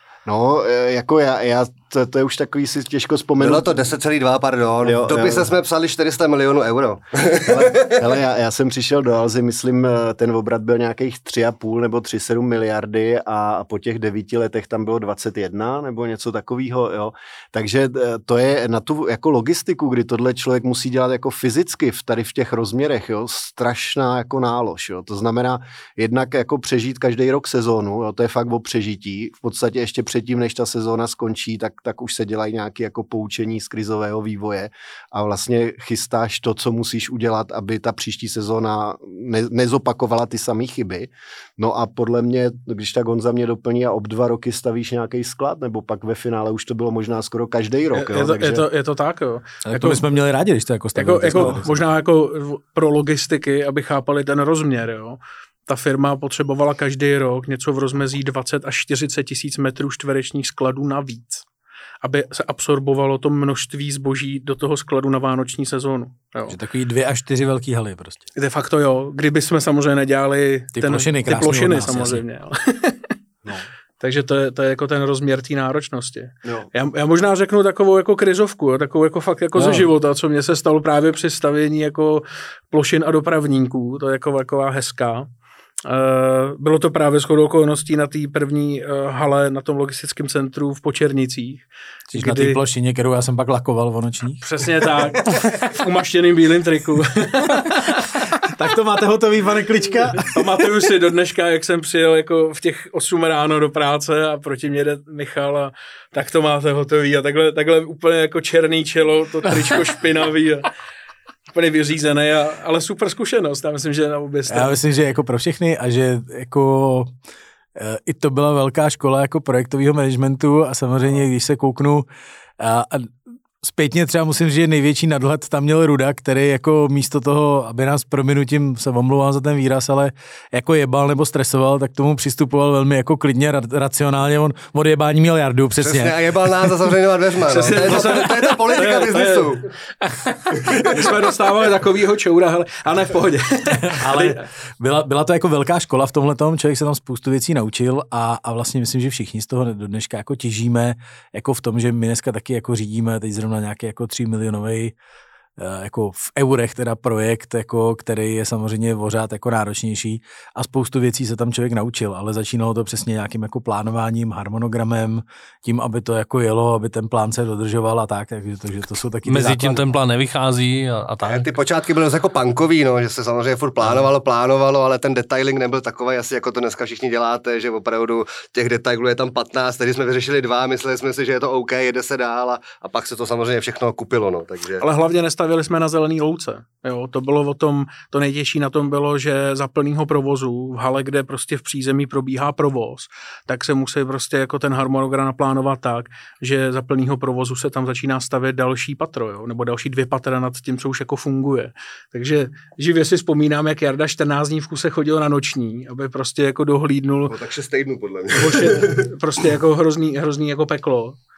No, e, jako já, já to, to je už takový si těžko vzpomenout. Bylo to 10,2, pardon. Jo, v dopise jo. jsme psali 400 milionů euro. ale, ale já, já, jsem přišel do Alzy, myslím, e, ten obrat byl nějakých 3,5 nebo 3,7 miliardy a po těch devíti letech tam bylo 21 nebo něco takového, jo. Takže e, to je na tu jako logistiku, kdy tohle člověk musí dělat jako fyzicky v tady v těch rozměrech, jo, strašná jako nálož, jo. To znamená jednak jako přežít každý rok sezónu, jo, to je fakt o přežití. V podstatě ještě předtím, než ta sezóna skončí, tak, tak už se dělají nějaké jako poučení z krizového vývoje a vlastně chystáš to, co musíš udělat, aby ta příští sezóna ne, nezopakovala ty samé chyby. No a podle mě, když tak on za mě doplní a ob dva roky stavíš nějaký sklad, nebo pak ve finále už to bylo možná skoro každý rok. Je, jo, je, to, takže... je, to, je to tak, jo. Tak jako, to bychom měli rádi, když to jako stavili. Jako, jako, možná jako pro logistiky, aby chápali ten rozměr, jo ta firma potřebovala každý rok něco v rozmezí 20 až 40 tisíc metrů čtverečních skladů navíc, aby se absorbovalo to množství zboží do toho skladu na vánoční sezónu. Jo. Že takový dvě až čtyři velký haly prostě. De facto jo, kdyby jsme samozřejmě nedělali ty ten, plošiny, ty plošiny nás, samozřejmě. no. Takže to je, to je jako ten rozměr té náročnosti. Jo. Já, já možná řeknu takovou jako krizovku, jo, takovou jako fakt jako jo. ze života, co mně se stalo právě při stavění jako plošin a dopravníků, to je jako taková hezká. Eh, bylo to právě shodou okolností na té první eh, hale na tom logistickém centru v Počernicích. Jsi kdy... na té plošině, kterou já jsem pak lakoval v nočních. Přesně tak, v umaštěným bílým triku. tak to máte hotový, pane Klička? Pamatuju si do dneška, jak jsem přijel jako v těch 8 ráno do práce a proti mě jde Michal a tak to máte hotový a takhle, takhle úplně jako černý čelo, to tričko špinavý a úplně vyřízený, a, ale super zkušenost. Já myslím, že na obě strany. Já myslím, že jako pro všechny a že jako e, i to byla velká škola jako projektového managementu a samozřejmě, když se kouknu a, a zpětně třeba musím říct, že největší nadhled tam měl Ruda, který jako místo toho, aby nás prominutím se omlouvám za ten výraz, ale jako jebal nebo stresoval, tak tomu přistupoval velmi jako klidně, racionálně. On od jebání měl jardu, přesně. Přesně a jebal nás za zavřenýma dveřma. No. To, je, to, to, je ta politika biznesu. My jsme dostávali takovýho čoura, ale, a ne v pohodě. ale byla, byla to jako velká škola v tomhle tom, člověk se tam spoustu věcí naučil a, a vlastně myslím, že všichni z toho do dneška jako těžíme, jako v tom, že my dneska taky jako řídíme teď zrovna nějaký jako 3 milionový jako v eurech teda projekt, jako, který je samozřejmě pořád jako náročnější a spoustu věcí se tam člověk naučil, ale začínalo to přesně nějakým jako plánováním, harmonogramem, tím, aby to jako jelo, aby ten plán se dodržoval a tak, takže, takže to jsou taky Mezi tím ten plán nevychází a, a tak. Ty počátky byly jako punkový, no, že se samozřejmě furt plánovalo, plánovalo, ale ten detailing nebyl takový, asi jako to dneska všichni děláte, že opravdu těch detailů je tam 15, tedy jsme vyřešili dva, mysleli jsme si, že je to OK, jede se dál a, a pak se to samozřejmě všechno kupilo. No, takže... Ale hlavně nestavili jsme na zelený louce. Jo, to bylo o tom, to nejtěžší na tom bylo, že za plného provozu v hale, kde prostě v přízemí probíhá provoz, tak se musí prostě jako ten harmonogram naplánovat tak, že za plného provozu se tam začíná stavět další patro, jo, nebo další dvě patra nad tím, co už jako funguje. Takže živě si vzpomínám, jak Jarda 14 dní v kuse chodil na noční, aby prostě jako dohlídnul. No, tak 6 týdnů podle mě. prostě jako hrozný, hrozný jako peklo.